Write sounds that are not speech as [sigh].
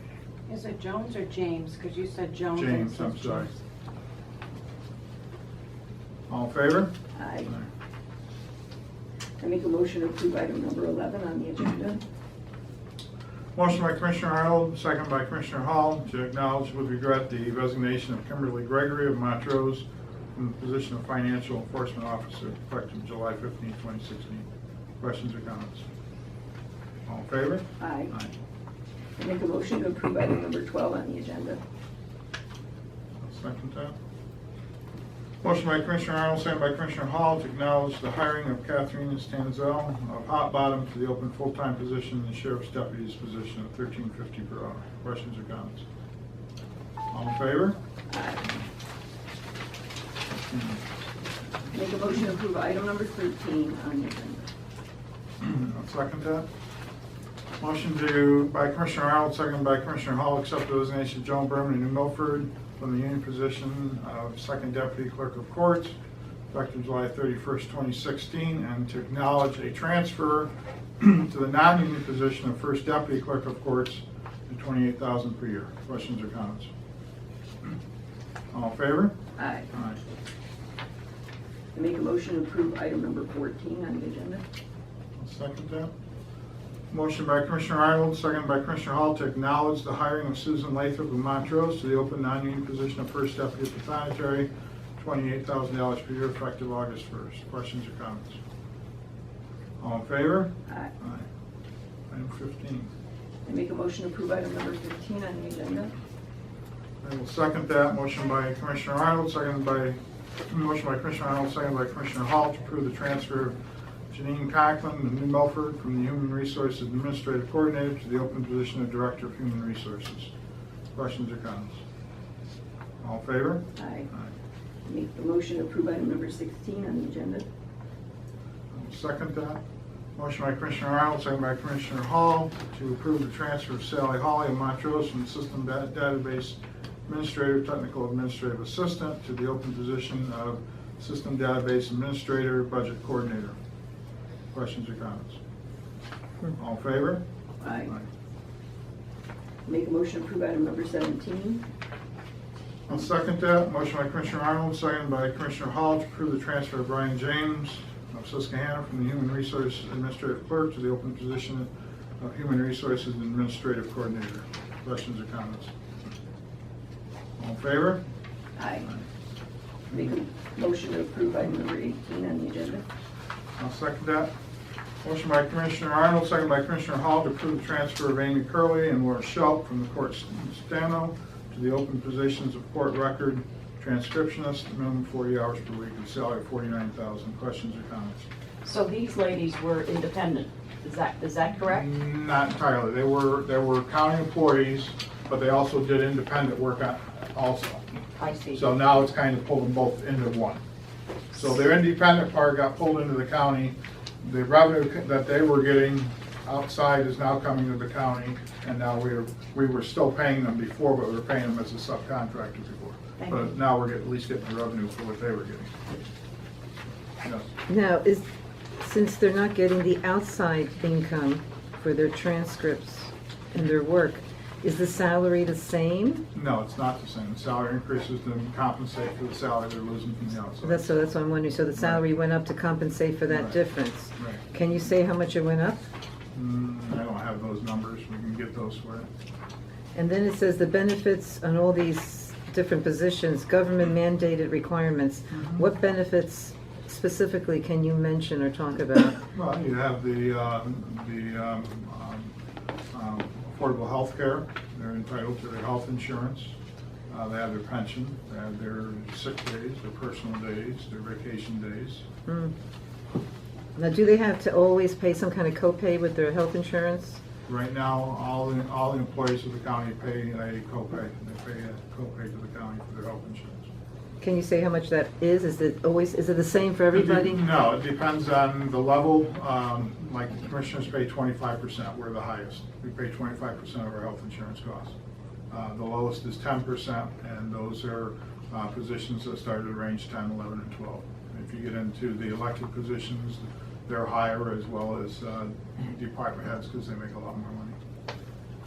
Is it Jones or James? Because you said Jones. and it James, I'm says sorry. James. All in favor? Aye. I make a motion to approve item number 11 on the agenda. Motion by Commissioner Arnold, second by Commissioner Hall, to acknowledge with regret the resignation of Kimberly Gregory of Montrose from the position of Financial Enforcement Officer effective July 15, 2016. Questions or comments? All in favor? Aye. I make a motion to approve item number 12 on the agenda. I'll Second that. Motion by Commissioner Arnold, second by Commissioner Hall to acknowledge the hiring of Catherine Stanzel of Hot Bottom to the open full-time position in the Sheriff's Deputy's position of thirteen fifty per hour. Questions or comments? All in favor? Aye. I make a motion to approve item number 13 on the agenda. I'll second that. Motion to, by Commissioner Arnold, second by Commissioner Hall, accept the resignation of Joan Berman in New Milford from the union position of Second Deputy Clerk of Courts, effective July 31st, 2016, and to acknowledge a transfer [clears throat] to the non-union position of First Deputy Clerk of Courts at $28,000 per year. Questions or comments? All in favor? Aye. Aye. I make a motion to approve item number 14 on the agenda. I'll second that. Motion by Commissioner Arnold, second by Commissioner Hall to acknowledge the hiring of Susan Lathrop of Montrose to the open non-union position of First Deputy Pathonetary, twenty-eight thousand dollars per year effective August first. Questions or comments? All in favor? Aye. Aye. Item fifteen. I make a motion to approve item number 15 on the agenda. I will second that. Motion by Commissioner Arnold, second by, motion by Commissioner Arnold, second by Commissioner Hall to approve the transfer of Janine Conklin of New Milford from the Human Resources Administrative Coordinator to the open position of Director of Human Resources. Questions or comments? All in favor? Aye. Aye. I make a motion to approve item number 16 on the agenda. I'll Second that. Motion by Commissioner Arnold, second by Commissioner Hall to approve the transfer of Sally Hawley of Montrose from System Da- Database Administrator, Technical Administrative Assistant to the open position of System Database Administrator, Budget Coordinator. Questions or comments? All in favor? Aye. Make a motion to approve item number 17. I'll second that. Motion by Commissioner Arnold, second by Commissioner Hall to approve the transfer of Brian James of Susquehanna from the Human Resources Administrative Clerk to the open position of Human Resources Administrative Coordinator. Questions or comments? All in favor? Aye. Make a motion to approve item number 18 on the agenda. I'll second that. Motion by Commissioner Arnold, second by Commissioner Hall to approve the transfer of Amy Curley and Laura Schelt from the court stano to the open positions of court record transcriptionist, minimum 40 hours per week, and salary of 49,000. Questions or comments? So these ladies were independent, is that, is that correct? Not entirely. They were, they were county employees, but they also did independent work on- also. I see. So now it's kind of pulled them both into one. So their independent part got pulled into the county. The revenue that they were getting outside is now coming to the county, and now we're, we were still paying them before, but we were paying them as a subcontractor before. Thank you. But now we're getting, at least getting the revenue for what they were getting. Yes. Now, is, since they're not getting the outside income for their transcripts and their work, is the salary the same? No, it's not the same. The Salary increases to compensate for the salary they're losing from the outside. That's, so that's what I'm wondering, so the salary went up to compensate for Right. that difference? Right. Can you say how much it went up? Mm, I don't have those numbers. We can get those for you. And then it says the benefits on all these different positions, government mandated requirements. What benefits specifically can you mention or talk about? Well, you have the, uh, the um, um, um, affordable health care, they're entitled to their health insurance, Uh, they have their pension, they have their sick days, their personal days, their vacation days. Hmm. Now, do they have to always pay some kind of copay with their health insurance? Right now, all, the- all the employees of the county pay a copay, they pay a copay to the county for their health insurance. Can you say how much that is? Is it always, is it the same for everybody? No, it depends on the level, um, like the commissioners pay twenty-five percent, we're the highest. We pay twenty-five percent of our health insurance costs. Uh, the lowest is ten percent, and those are, uh, positions that start at range 10, 11, and twelve. If you get into the elected positions, they're higher as well as, uh, department heads, because they make a lot more money.